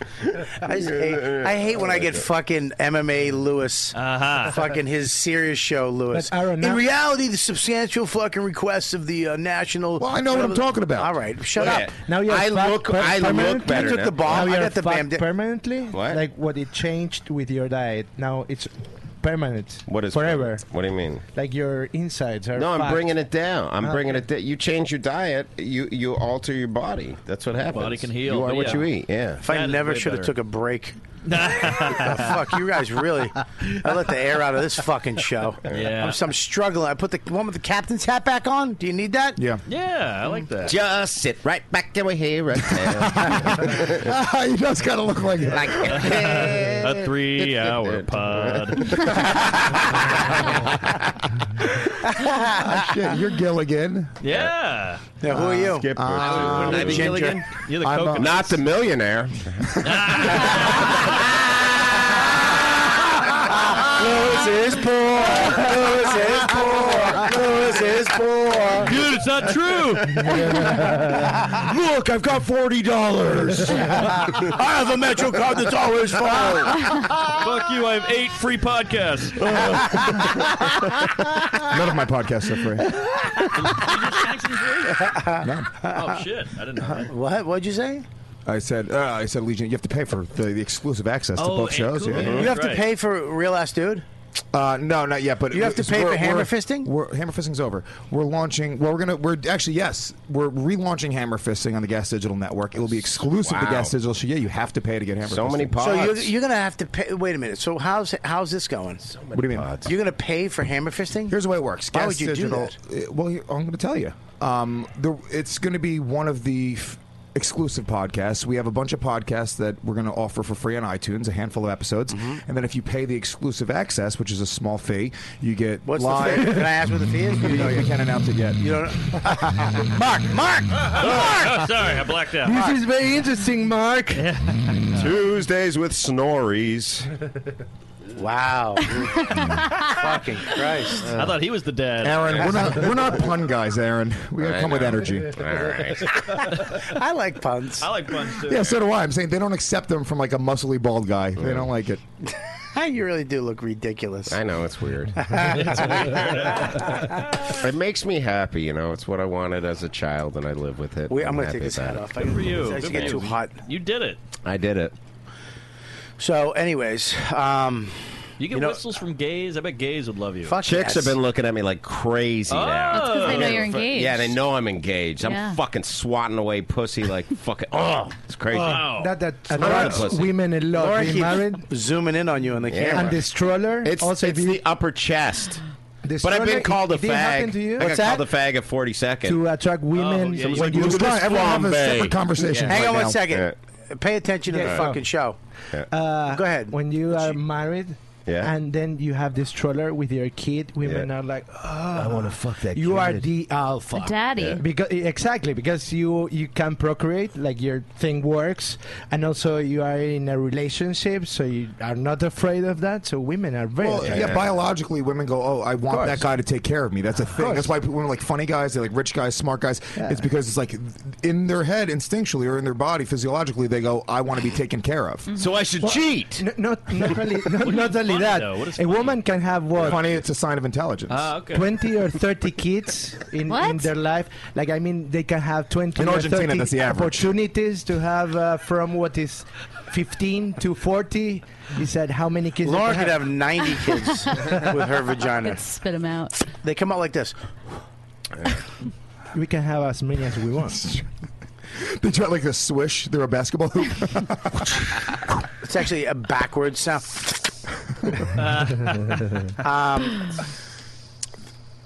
I, just hate, I hate when I get fucking MMA Lewis, Uh-huh. fucking his serious show Lewis. But Aaron, In now- reality, the substantial fucking requests of the uh, national. Well, I know what I'm talking about. All right, shut Well, up. yeah. Now you're I fucked look- per- I look permanently? better I took now. the bomb. Now I you're got the fucked bam. permanently. What? Like what it changed with your diet. Now it's permanent. What is forever? What do you mean? Like your insides are. No, I'm fucked. bringing it down. I'm Ah, bringing okay. it down. You change your diet, you you alter your body. That's what happens. Body can heal, You are but what yeah. you eat. Yeah. If I That is never way should have better. took a break. Oh, fuck you guys really i let the air out of this fucking show Yeah. I'm, I'm struggling i put the one with the captain's hat back on do you need that Yeah. Yeah, I like that. Just sit right back there with here right he does kind of look like it. A three-hour pod. Ah, shit, you're Gilligan. Yeah. Yeah, who are you? Skipper. Ah, Would I be Uh, Ginger. Gilligan? You're the I'm, uh, coconut. Not the millionaire. Lewis is poor. Lewis is poor. Lewis is poor. Dude, it's not true. Look, I've got forty dollars. I have a MetroCard that's always full. Fuck you! I have eight free podcasts. None of my podcasts are free. Oh shit! I didn't know. That. What? What'd you say? I said, uh, I said, Legion, you have to pay for the, the exclusive access Oh, to both and shows. cool. yeah. You have to pay for real ass dude. Uh, no, not yet. But You have to it's- pay we're- for Hammer we're- Fisting? We're, hammer fisting's over. We're launching. Well, we're gonna. We're actually yes. We're relaunching hammer fisting on the Gas Digital Network. It will be exclusive to Wow. Gas Digital. So yeah, you have to pay to get hammer. fisting. So you're, you're gonna have to pay. Wait a minute. So how's how's this going? So many What do you mean? pods. You're gonna pay for hammer fisting? Here's the way it works. Why Gas would you do Digital, that? uh, well, here- I'm going to tell you. Um, the, it's going to be one of the f- exclusive podcasts. We have a bunch of podcasts that we're going to offer for free on iTunes, a handful of episodes, Mm-hmm. and then if you pay the exclusive access, which is a small fee, you get What's the live. fee? Can I ask what the fee is? You know, you can't announce it yet. You don't. Mark, Mark, Oh, sorry, I blacked out. This is very interesting, Mark. Tuesdays with Snorries. wow. Fucking Christ. I thought he was the dad. Aaron, we're not we're not pun guys, Aaron. We got to I come with know. energy. All right. I like puns. I like puns too. Yeah, so do I. I'm saying they don't accept them from like a muscly bald guy. They Yeah. don't like it. you really do look ridiculous. I know it's weird. it makes me happy. You know, it's what I wanted as a child, and I live with it. Wait, I'm gonna happy take this about hat it. off. I- Good for you. it's actually Good for getting you. too hot. You did it. I did it. So, anyways, um, You get know- whistles from gays. I bet gays would love you. Chicks have been looking at me like crazy Oh. now. That's 'cause they know you're engaged. Yeah, they know I'm engaged. Yeah. I'm fucking swatting away pussy like fucking. Oh, it's crazy. That that Slap the attracts pussy. women a lot. Laura Being keeps married zooming in on you on the Yeah. camera. and the stroller. It's, also, it's if you- the upper chest. The but I've stroller, been called a it did happen fag. to you? I got What's called a that? fag at 42nd. to attract Oh, women. yeah, Someone's you- like, you- look at this everyone have a flambe. separate conversation. Hang right on now. one second. Pay attention to Yeah. the fucking show. Uh, Go ahead. When you are married, Yeah. and then you have this stroller with your kid, women are like, oh, I want to fuck that. You are the alpha, Daddy. Yeah. Because exactly because you you can procreate, like your thing works, and also you are in a relationship, so you are not afraid of that. So women are very Well, yeah, attracted. biologically, women go, "Oh, I want course. that guy to take care of me." That's a thing. course. That's why people are like funny guys, they like rich guys, smart guys. Yeah. It's because it's like in their head, instinctually, or in their body, physiologically, they go, "I want to be taken care of." So I should Well, cheat. n- not not only, not, not only that, a woman can have what? Funny, it's a sign of intelligence. Ah, 20 or 30 kids in, in their life. Like, I mean, they can have 20 In or Argentina, 30 that's the average. opportunities to have uh, from what is 15 to 40. He said, how many kids? Laura you could can have 90 kids with her vagina. Spit them out. They come out like this. We can have as many as we want. They try like a swish through a basketball hoop. It's actually a backwards sound. um,